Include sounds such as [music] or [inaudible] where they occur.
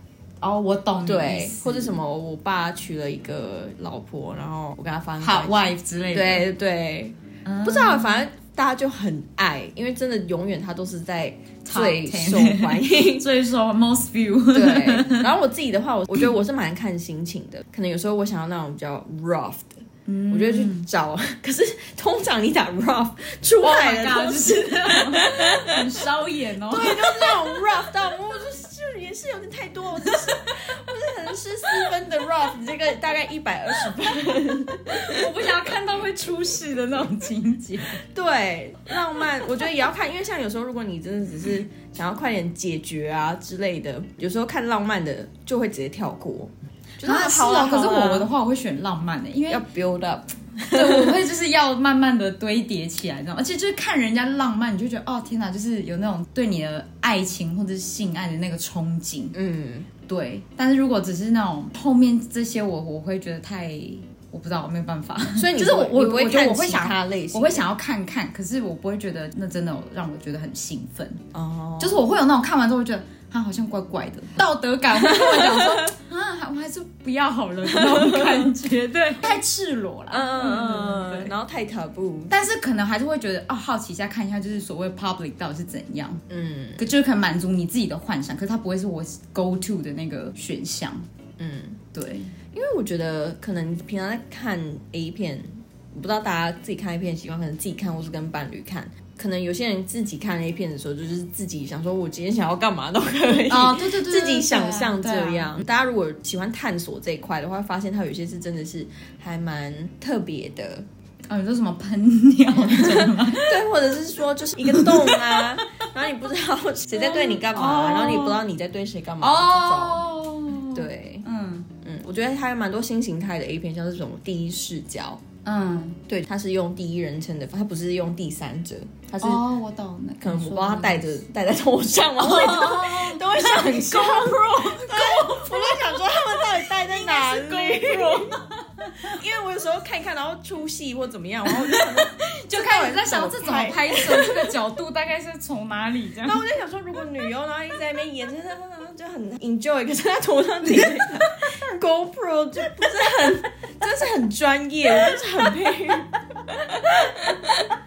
哦，我懂你的意对，思，或者什么，我爸娶了一个老婆，然后我跟他发生好关系 wife 之类的。对对，嗯，不知道，反正大家就很爱，因为真的永远他都是在 Top 最 ten [laughs] 受欢迎。最受 most view。对， [laughs] 然后我自己的话，我我觉得我是蛮看心情的，可能有时候我想要那种比较 rough 的。我就会去找，可是通常你打 rough 出来的 Oh my god，都就是是那种 [laughs] 很烧眼哦。对，就是那种 rough 到我就是就也是有点太多，我就是我这可能是四分的 rough，你这个大概一百二十分。我不想要看到会出事的那种情 [laughs] 节。对，浪漫我觉得也要看，因为像有时候如果你真的只是想要快点解决啊之类的，有时候看浪漫的就会直接跳过。就是啊，是好啊啊，可是好啊我我的话，我会选浪漫的、因为要 build up， [laughs] 对，我会就是要慢慢的堆叠起来，你知道吗？而且就是看人家浪漫，你就觉得哦天哪，就是有那种对你的爱情或者是性爱的那个憧憬。嗯，对，但是如果只是那种后面这些我，我会觉得太，我不知道，我没有办法。 [laughs] 所以你嗯就是我不我会你不会我觉得我看会其想他类型，我会想要看看，可是我不会觉得那真的有让我觉得很兴奋，哦，就是我会有那种看完之后会觉得。他好像怪怪的，道德感会跟我讲 [laughs] 说啊，我还是不要好了那种感觉，对，太赤裸了，嗯嗯对嗯，然后太 taboo，但是可能还是会觉得哦，好奇一下看一下，就是所谓 public 到底是怎样，嗯可就是可以满足你自己的幻想，可是它不会是我 go to 的那个选项。嗯。 [laughs] 对，因为我觉得可能平常在看 A 片，我不知道大家自己看 A 片的习惯，可能自己看或是跟伴侣看。可能有些人自己看 A 片的时候，就是自己想说，我今天想要干嘛都可以，哦，对对对，对自己想象这。对啊样。大家如果喜欢探索这一块的话，会发现它有些是真的是还蛮特别的， [laughs] 哦，你说什么喷尿这种吗？对，或者是说就是一个洞啊，然后你不知道谁在对你干嘛，哦然后你不知道你在对谁干嘛，哦这种，，对，嗯嗯，我觉得还有蛮多新形态的 A 片，像是什么第一视角。嗯，对，他是用第一人称的，他不是用第三者，他是、哦，我懂了，可能我你说不知道他的 [laughs] 戴着戴在头上，然后会哦都会 [laughs] 想 [laughs] 象 GoPro，我 [laughs] 在想说他们到底戴在哪里？因为我有时候看一看，然后出戏或怎么样，然后我就想说就开始在到想底这怎怎么么拍摄，这个角度大概是从哪里这样然。后我就想说，如果女优然后一直在那边演，就是然后就很 enjoy，可是她头上顶着一个 GoPro 就不是很，真的是很专业，我就是很佩服。啊